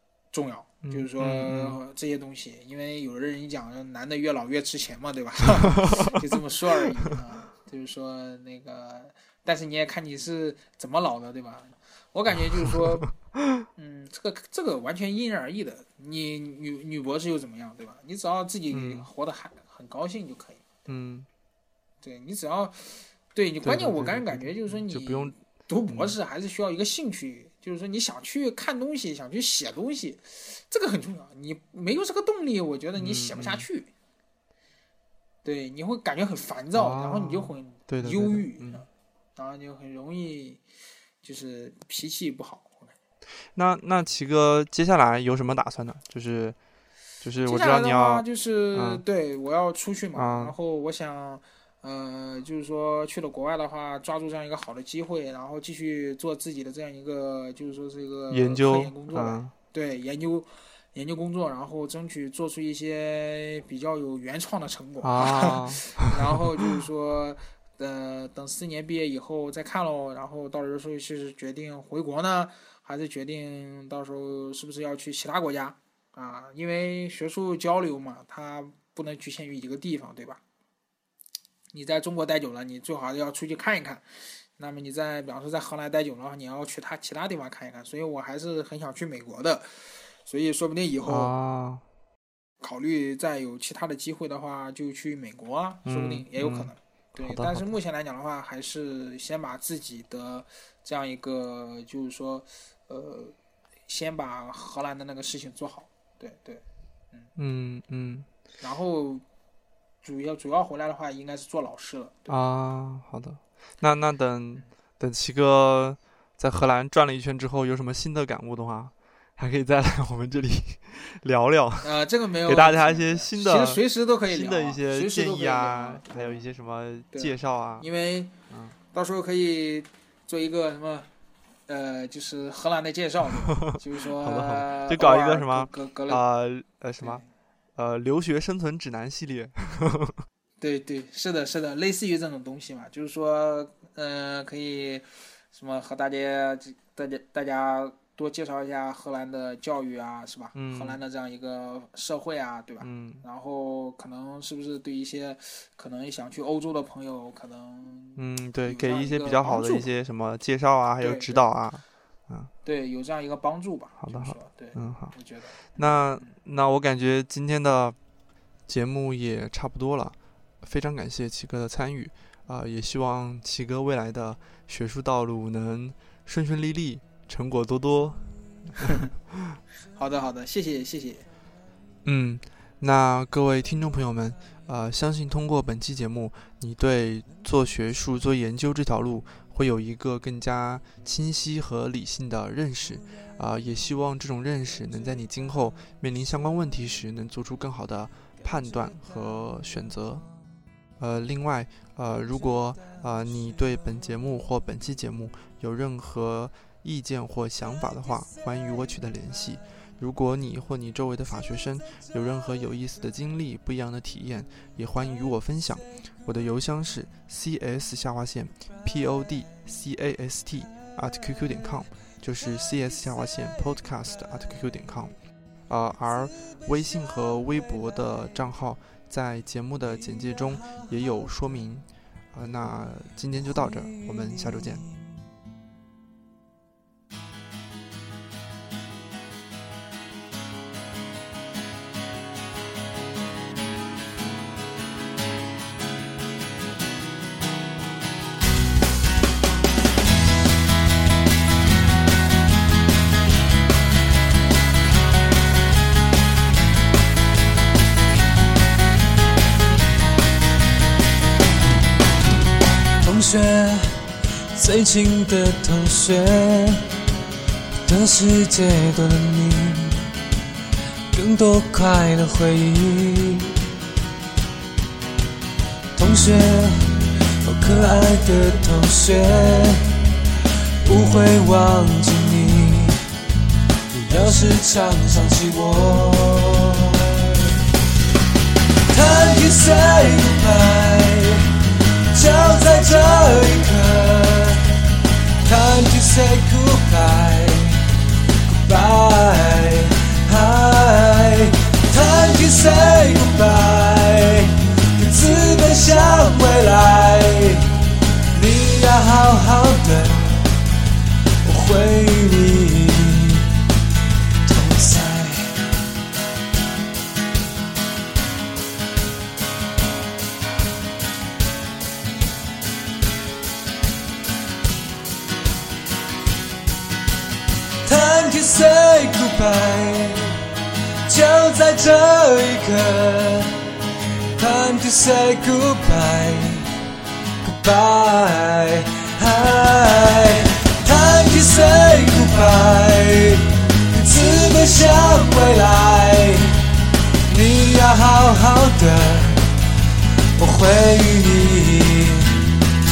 重要。嗯就是说嗯这些东西，因为有的人讲男的越老越值钱嘛，对吧？就这么说而已啊。就是说那个，但是你也看你是怎么老的，对吧？我感觉就是说，嗯，这个这个完全因人而异的。你女女博士又怎么样，对吧？你只要自己嗯活得还很高兴就可以。嗯，对你只要，对你关键我个人感觉就是说你就不用读博士还是需要一个兴趣，就是说你想去看东西，想去写东西，这个很重要。你没有这个动力，我觉得你写不下去。对，你会感觉很烦躁，然后你就哦很忧郁，嗯，然后就很容易就是脾气不好。那那齐哥接下来有什么打算呢？就是就是我知道你要就是、嗯对我要出去嘛，啊然后我想，呃，就是说去了国外的话，抓住这样一个好的机会，然后继续做自己的这样一个，就是说这个科研究工作对研究研究工作，然后争取做出一些比较有原创的成果。啊，然后就是说，呃，等四年毕业以后再看喽。然后到时候是决定回国呢，还是决定到时候是不是要去其他国家啊？因为学术交流嘛，它不能局限于一个地方，对吧？你在中国待久了，你最好要出去看一看。那么你在，比方说在荷兰待久了，你要去他其他地方看一看。所以我还是很想去美国的。所以说不定以后啊，考虑再有其他的机会的话，就去美国啊，说不定嗯也有可嗯能。对但是目前来讲的话，还是先把自己的这样一个，就是说，呃，先把荷兰的那个事情做好。对对，嗯嗯然后主要主要回来的话，应该是做老师了。啊，好的。那那等等齐哥在荷兰转了一圈之后，有什么新的感悟的话，还可以再来我们这里 聊聊，呃，这个没有给大家一些新的其实随时都可以聊啊，新的一些建议啊，还有一些什么介绍啊。因为嗯到时候可以做一个什么，呃，就是荷兰的介绍，就是说好的好的就搞一个什么啊呃什么呃留学生存指南系列。对对，是的，是的，类似于这种东西嘛，就是说，嗯、可以什么和大家大家大家多介绍一下荷兰的教育啊，是吧？嗯荷兰的这样一个社会啊，对吧？嗯然后可能是不是对一些可能想去欧洲的朋友，可能嗯，对，给一些比较好的一些什么介绍啊，还有指导啊。嗯对有这样一个帮助吧。好的好的，对，嗯，好。我觉得。那那我感觉今天的节目也差不多了，非常感谢齐哥的参与啊、也希望齐哥未来的学术道路能顺顺利利，成果多多。好的，好的，谢谢，谢谢。嗯，那各位听众朋友们，呃，相信通过本期节目，你对做学术、做研究这条路会有一个更加清晰和理性的认识。啊、也希望这种认识能在你今后面临相关问题时，能做出更好的判断和选择。呃，另外，呃，如果啊你对本节目或本期节目有任何意见或想法的话，欢迎与我取得联系。如果你或你周围的法学生有任何有意思的经历、不一样的体验，也欢迎与我分享。我的邮箱是 cs 下划线 podcast at qq 点 com，就是 cs 下划线 podcast at qq 点 com。啊，而微信和微博的账号。在节目的简介中也有说明，啊，那今天就到这儿，我们下周见。最亲的同学，的世界多了你，更多快乐回忆。同学，好可爱的同学，不会忘记你。你要时常想起我。Time to say goodbye。就在这一刻，Time to say goodbye, goodbye, Time to say goodbye，各自奔向未来。你要好好的，我会与你。Say goodbye，就在这一刻。Time to say goodbye，goodbye。Time to say goodbye，各自奔向未来。你要好好的，我会与你